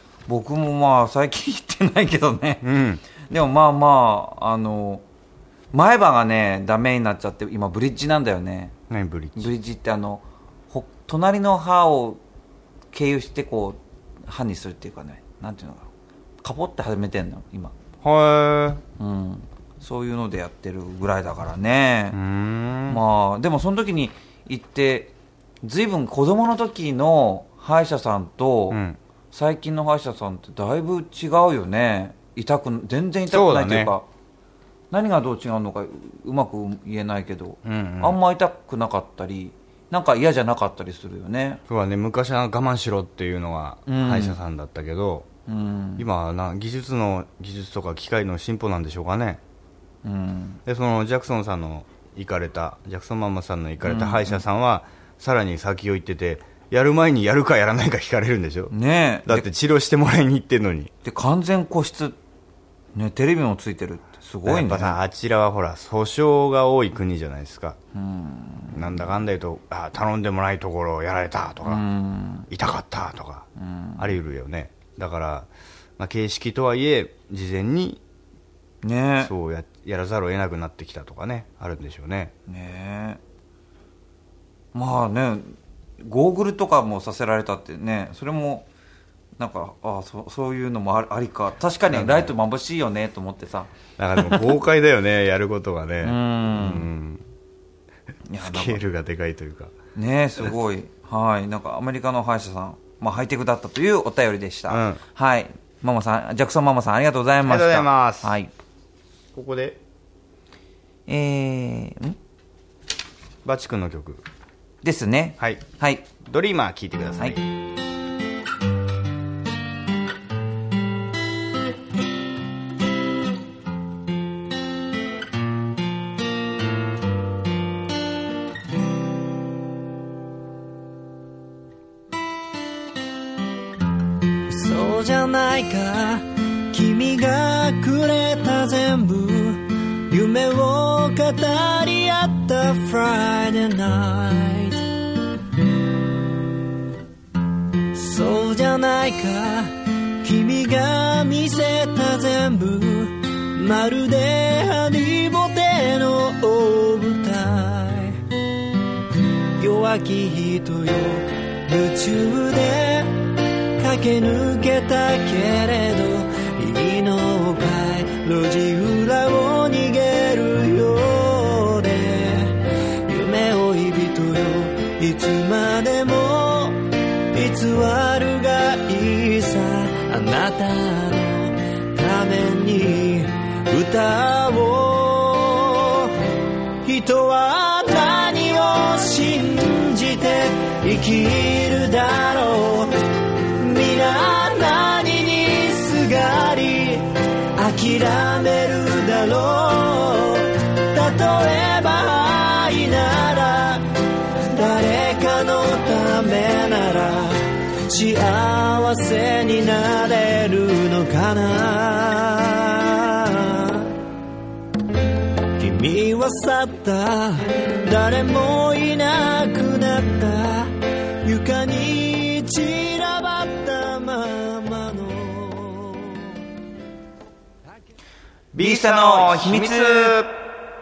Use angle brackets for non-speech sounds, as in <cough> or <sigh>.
僕もまあ最近行ってないけどねうんでもまあまああの前歯がねダメになっちゃって今ブリッジなんだよね何ブリッジブリッジってあのほ隣の歯を経由してこう歯にするっていうかねなんていうのかなカポって始めてんの今はうんそういうのでやってるぐらいだからねい、うーん、まあでもその時に行って随分子供の時の歯医者さんと、うん最近の歯医者さんってだいぶ違うよね痛く全然痛くないというそうか何がどう違うのかううまく言えないけど、うんうんあんま痛くなかったりなんか嫌じゃなかったりするよねそうだね昔は我慢しろっていうのはうん歯医者さんだったけど、うん、今はな技術の技術とか機械の進歩なんでしょうかねうん、でそのジャクソンさんの行かれたジャクソンママさんの行かれた歯医者さんは、さらに先を行っててやる前にやるかやらないか聞かれるんでしょ、ねえだって治療してもらいに行ってんのにでで完全個室ねテレビもついてるってすごいやねっぱさあちらはほら訴訟が多い国じゃないですか、うんなんだかんだ言うとあ頼んでもないところをやられたとか、うん痛かったとか、うんあり得るよねだから、まあ、形式とはいえ事前にねそうややらざるを得なくなってきたとかねあるんでしょうねえねえまあねゴーグルとかもさせられたってねそれもなんかああそそういうのもありありか確かにライト眩しいよねと思ってさだからでも豪快だよね <laughs> やることがねうんいやスなんかケールがでかいというかねえすごいはいなんかアメリカの歯医者さん、まあ、ハイテクだったというお便りでした、うんはいママさんジャクソンママさんありがとうございましたありがとうございますはいここでえー、んバチ君の曲ですねはいはい「ドリーマー」聴いてくださ、はいいそうじゃないか君がくれた全部夢を語り合った Friday night そうじゃないか君が見せた全部まるでハリボテの大舞台弱き人よ夢中で駆け抜けたけれど意義の回路地裏を逃げるようで夢追い人よいつまでも偽るがいいさあなたのために歌おう人は何を信じて生きるだろう皆何にすがり諦めるだろう例えば愛なら誰かのためなら幸せになれるのかな君は去った誰もいなくなった床に散らばったままのビースタの秘密